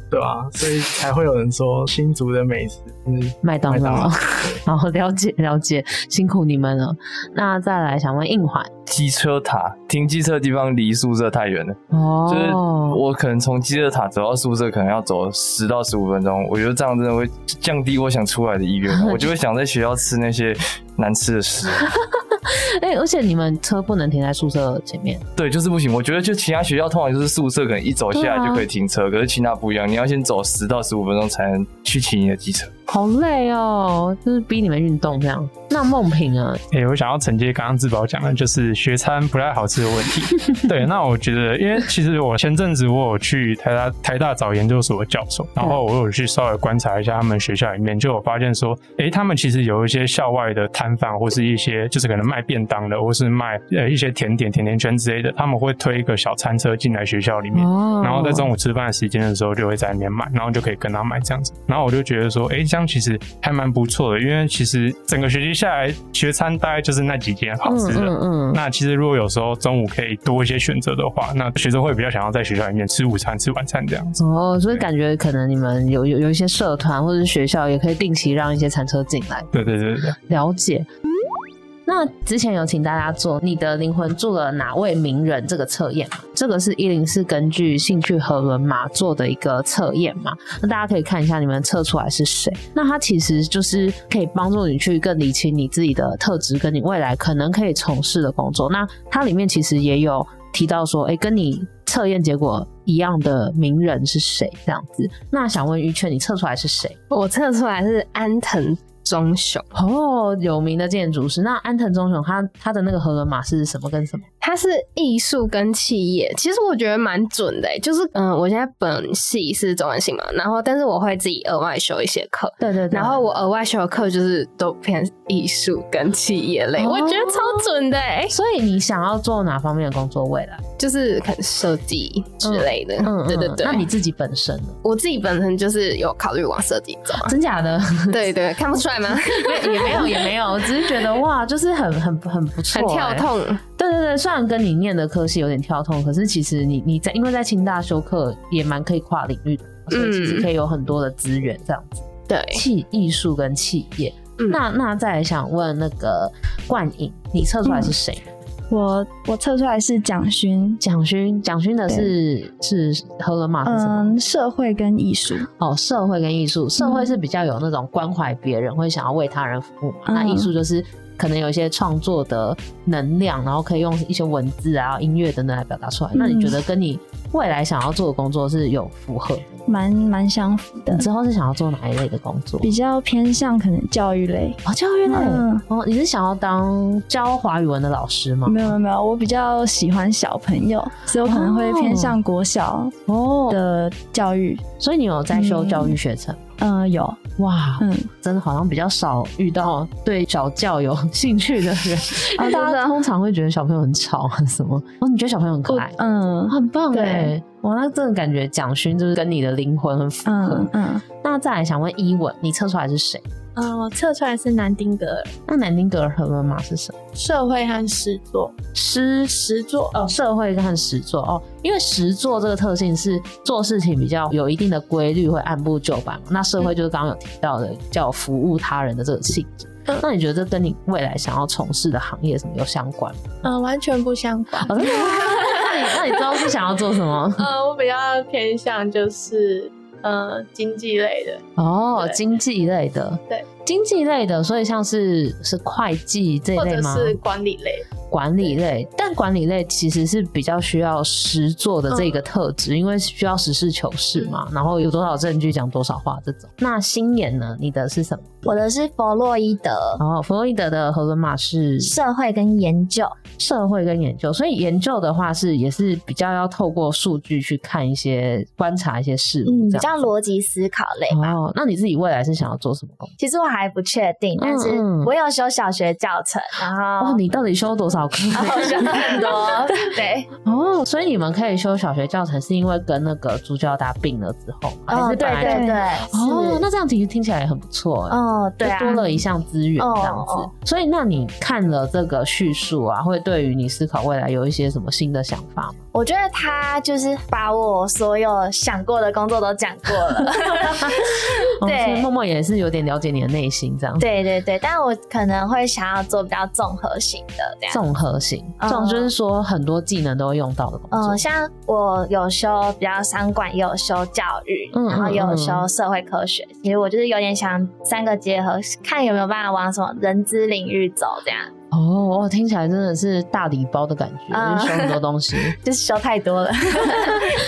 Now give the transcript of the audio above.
对吧、所以才会有人说新竹的美食是麦当麦当劳劳。 好，了解了解，辛苦你们了。那再来想问应环机车塔停机车的地方离宿舍太远了，哦，就是我可能从机车塔走到宿舍，可能要走十到十五分钟。我觉得这样真的会降低我想出来的 意愿，我就会想在学校吃那些难吃的食物。 哎、而且你们车不能停在宿舍前面，对，就是不行。我觉得就其他学校通常就是宿舍，可能一走下对啊来就可以停车，可是清大不一样，你要先走十到十五分钟才能去骑你的机车。好累哦，就是逼你们运动这样。那梦萍啊，诶、我想要承接刚刚志宝讲的，就是学餐不太好吃的问题。 对，那我觉得，因为其实我前阵子我有去台大台大找研究所的教授，然后我有去稍微观察一下他们学校里面，就有发现说，诶、他们其实有一些校外的摊贩，或是一些就是可能卖便当的，或是卖呃一些甜点、甜甜圈之类的，他们会推一个小餐车进来学校里面，哦然后在中午吃饭的时间的时候就会在那边买，然后就可以跟他买这样子。然后我就觉得说，哎，这样其实还蛮不错的，因为其实整个学期下来，学餐大概就是那几间好吃的。嗯嗯那其实如果有时候中午可以多一些选择的话，那学生会比较想要在学校里面吃午餐、吃晚餐这样子。嗯，哦，所以感觉可能你们有有有一些社团或者是学校也可以定期让一些餐车进来， 对对对对对。了解。那之前有请大家做你的灵魂住了哪位名人这个测验嘛？这个是一零四根据兴趣和轮码做的一个测验嘛？那大家可以看一下你们测出来是谁。那它其实就是可以帮助你去更理清你自己的特质跟你未来可能可以从事的工作。那它里面其实也有提到说，哎、跟你测验结果一样的名人是谁这样子。那想问于劝你测出来是谁？我测出来是安藤忠雄。哦，有名的建筑师。那安藤忠雄他他的那个荷轮马是什么跟什么？它是艺术跟企业，其实我觉得蛮准的欸、就是嗯，我现在本系是中文系嘛，然后但是我会自己额外修一些课，对对对。然后我额外修的课就是都偏艺术跟企业类，哦我觉得超准的、欸，所以你想要做哪方面的工作？未来？就是可能设计之类的，嗯，嗯对对嗯对。那你自己本身呢？我自己本身就是有考虑往设计走啊，真假的？对对，看不出来吗？也 没有，也没有，只是觉得哇，就是很很很不错、很跳欸。痛，对对对，虽然跟你念的科系有点跳痛，可是其实你你在因为在清大修课也蛮可以跨领域的，所以其实嗯可以有很多的资源这样子。对，企艺术跟企业。嗯那那再来想问那个冠颖，你测出来是谁？嗯我我测出来是蒋勋，蒋勋，蒋勋的是是荷伦马是什么？嗯，社会跟艺术，嗯哦，社会跟艺术，社会是比较有那种关怀别人，会想要为他人服务嘛。嗯那艺术就是可能有一些创作的能量，然后可以用一些文字啊、音乐等等来表达出来。那你嗯觉得跟你未来想要做的工作是有符合的吗？蛮蛮相符的你，之后是想要做哪一类的工作？比较偏向可能教育类。哦，教育类。嗯哦，你是想要当教华语文的老师吗？没有没有没有，我比较喜欢小朋友，所以我可能会偏向国小哦，的教育。所以你有在修教育学程？嗯、有，哇，嗯，真的好像比较少遇到对小教有兴趣的 人，因为大家通常会觉得小朋友很吵啊什么。哦，你觉得小朋友很可哦我爱，嗯很棒对哎！哇，那真的感觉蒋勋就是跟你的灵魂很符合嗯。嗯，那再来想问伊文，你测出来是谁？嗯，我测出来是南丁格尔，那南丁格尔和文马是什么？社会和诗作，诗诗作哦，社会和实作哦，因为实作这个特性是做事情比较有一定的规律，会按部就班嘛。那社会就是刚刚有提到的，叫服务他人的这个性质。嗯那你觉得这跟你未来想要从事的行业什么有相关吗？嗯，完全不相关。哦真的吗那你那你知道是想要做 什么？嗯，我比较偏向就是呃经济类的，哦，对经济类的，对，经济类的，所以像是是会计这一或类者吗？是管理类。管理类，但管理类其实是比较需要实做的这个特质，嗯因为需要实事求是嘛，然后有多少证据讲多少话这种。那心眼呢？你的是什么？我的是弗洛伊德然后弗洛伊德的荷伦马是社会跟研究，社会跟研究，所以研究的话是也是比较要透过数据去看一些观察一些事物，嗯，这比样较逻辑思考类。哦，那你自己未来是想要做什么工作？其实我还不确定，但是嗯我有修小学教程，然后哦，你到底修多 少课？然后修了很 多，对，哦，所以你们可以修小学教程，是因为跟那个助教他病了之后吗，还哦，是对本来就对对，哦，是，那这样其实听起来也很不错哎，哦，对啊就，多了一项资源哦这样子。哦所以，那你看了这个叙述啊，会对于你思考未来有一些什么新的想法吗？我觉得他就是把我所有想过的工作都讲过 了，哦对所以默默也是有点了解你的内心这样。，对对对，但我可能会想要做比较综合型的这样。综合型，嗯这种就是说很多技能都会用到的工作嗯，。像我有修比较商管，也有修教育，嗯然后也有嗯修社会科学。其实我就是有点想三个结合，看有没有办法往什么人资领域走，这样哦，哇，听起来真的是大礼包的感觉，嗯就是修很多 东西。就是修太多了。